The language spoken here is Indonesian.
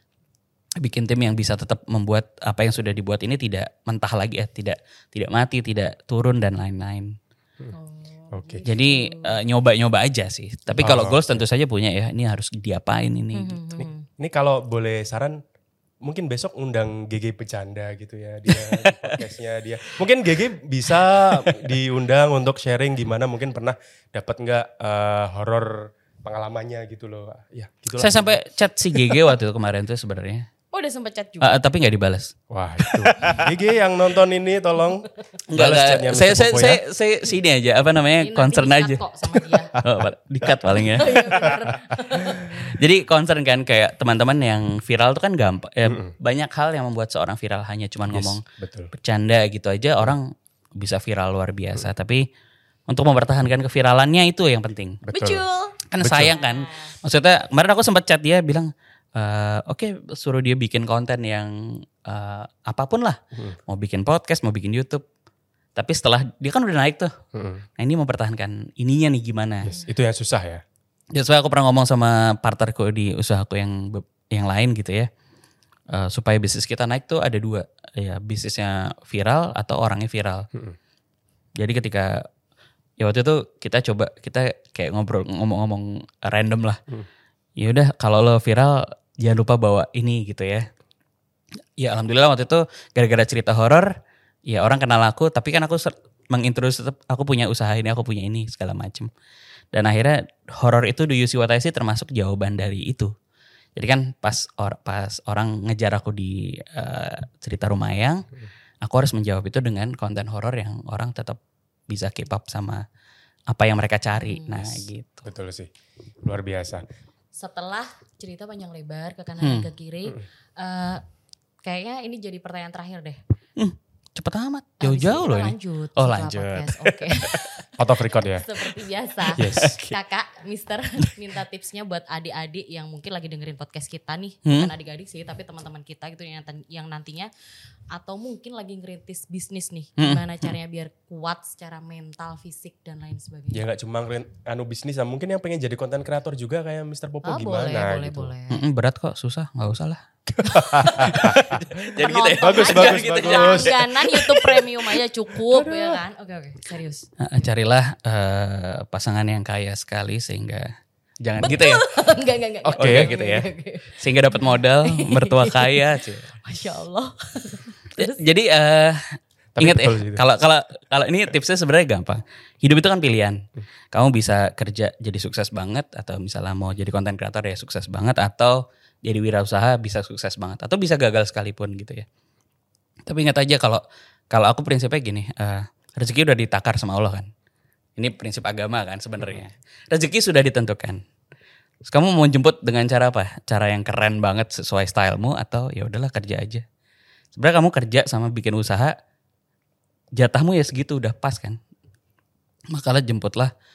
bikin tim yang bisa tetap membuat apa yang sudah dibuat ini tidak mentah lagi ya, tidak tidak mati, tidak turun dan lain-lain. Oh, Oke. Jadi eh, nyoba-nyoba aja sih. Tapi kalau Oh, goals tentu saja punya ya. Ini harus diapain ini. Mhm, gitu. mhm. Ini kalau boleh saran, mungkin besok undang GG Bercanda gitu ya dia di podcastnya dia. Mungkin GG bisa diundang untuk sharing gimana mungkin pernah dapat nggak eh, horor pengalamannya gitu loh. Ya, gitu Saya sampai chat si GG waktu itu kemarin tuh sebenarnya. Oh udah sempet chat juga. Eh, tapi nggak dibalas. Wah itu. GG yang nonton ini tolong Enggak, balas chatnya saya, saya, Popo saya, ya. saya sini aja apa namanya Ini concern aja. Kok sama dia. Oh, dikat paling ya. Oh, iya. Jadi concern kan kayak teman-teman yang viral tuh kan gampang. ya, Banyak hal yang membuat seorang viral hanya cuman Yes, ngomong betul. bercanda gitu aja orang bisa viral luar biasa. Tapi untuk mempertahankan keviralannya itu yang penting. Betul. Kan Betul. sayang kan. Maksudnya kemarin aku sempat chat dia bilang eh, oke suruh dia bikin konten yang eh, apa pun lah. Hmm. Mau bikin podcast, mau bikin YouTube. Tapi setelah dia kan udah naik tuh. Mm-mm. Nah ini mempertahankan ininya nih gimana. Yes, itu yang susah ya. Ya soalnya aku pernah ngomong sama partnerku di usahaku yang yang lain gitu ya. Eh, supaya bisnis kita naik tuh ada dua. Ya bisnisnya viral atau orangnya viral. Mm-mm. Jadi ketika ya waktu itu kita coba kita kayak ngobrol ngomong-ngomong random lah. Hmm. Ya udah kalau lo viral jangan lupa bawa ini gitu ya. Ya alhamdulillah waktu itu gara-gara cerita horor ya orang kenal aku tapi kan aku ser- mengintroduce tetap aku punya usaha ini aku punya ini segala macem. Dan akhirnya horor itu do you see what I see termasuk jawaban dari itu. Jadi kan pas or, pas orang ngejar aku di eh, cerita Rumayang, aku harus menjawab itu dengan konten horor yang orang tetap bisa keep up sama apa yang mereka cari. Nah, gitu. Betul sih. Luar biasa. Setelah cerita panjang lebar ke kanan Hmm. ke kiri, eh, kayaknya ini jadi pertanyaan terakhir deh. Hmm. Cepet amat. Jauh-jauh loh ini. Lanjut. Oh, lanjut. Oke. Out of record ya. Seperti biasa. Yes. Kakak, Mister minta tipsnya buat adik-adik yang mungkin lagi dengerin podcast kita nih. Hmm. Bukan adik-adik sih, tapi teman-teman kita gitu yang, yang nantinya atau mungkin lagi ngerintis bisnis nih. Hmm. Gimana caranya biar kuat secara mental, fisik dan lain sebagainya. Ya nggak cuma anu bisnis, mungkin yang pengen jadi konten kreator juga kayak Mr. Popo Ah, gimana boleh, boleh, gitu. boleh. Mm-mm, berat kok, susah, nggak usah lah. Jadi gitu ya? Bagus, Aja bagus, gitu. bagus. Langganan YouTube Premium aja cukup ya kan. Oke, oke, serius. Carilah eh, pasangan yang kaya sekali sehingga jangan gitu ya. enggak, enggak, enggak. Oke, enggak, gitu ya. enggak, enggak. Sehingga dapat modal, mertua kaya. Masya Allah. Jadi eh Tapi ingat ya, betul kalau kalau kalau ini tipsnya sebenarnya gampang. Hidup itu kan pilihan. Kamu bisa kerja jadi sukses banget atau misalnya mau jadi konten kreator ya sukses banget atau jadi wirausaha bisa sukses banget atau bisa gagal sekalipun gitu ya. Tapi ingat aja kalau kalau aku prinsipnya gini, eh, rezeki udah ditakar sama Allah kan. Ini prinsip agama kan sebenarnya. Rezeki sudah ditentukan. Terus kamu mau jemput dengan cara apa? Cara yang keren banget sesuai stylemu atau ya udahlah kerja aja. Sebenarnya kamu kerja sama bikin usaha jatahmu ya segitu udah pas kan. Makalah jemputlah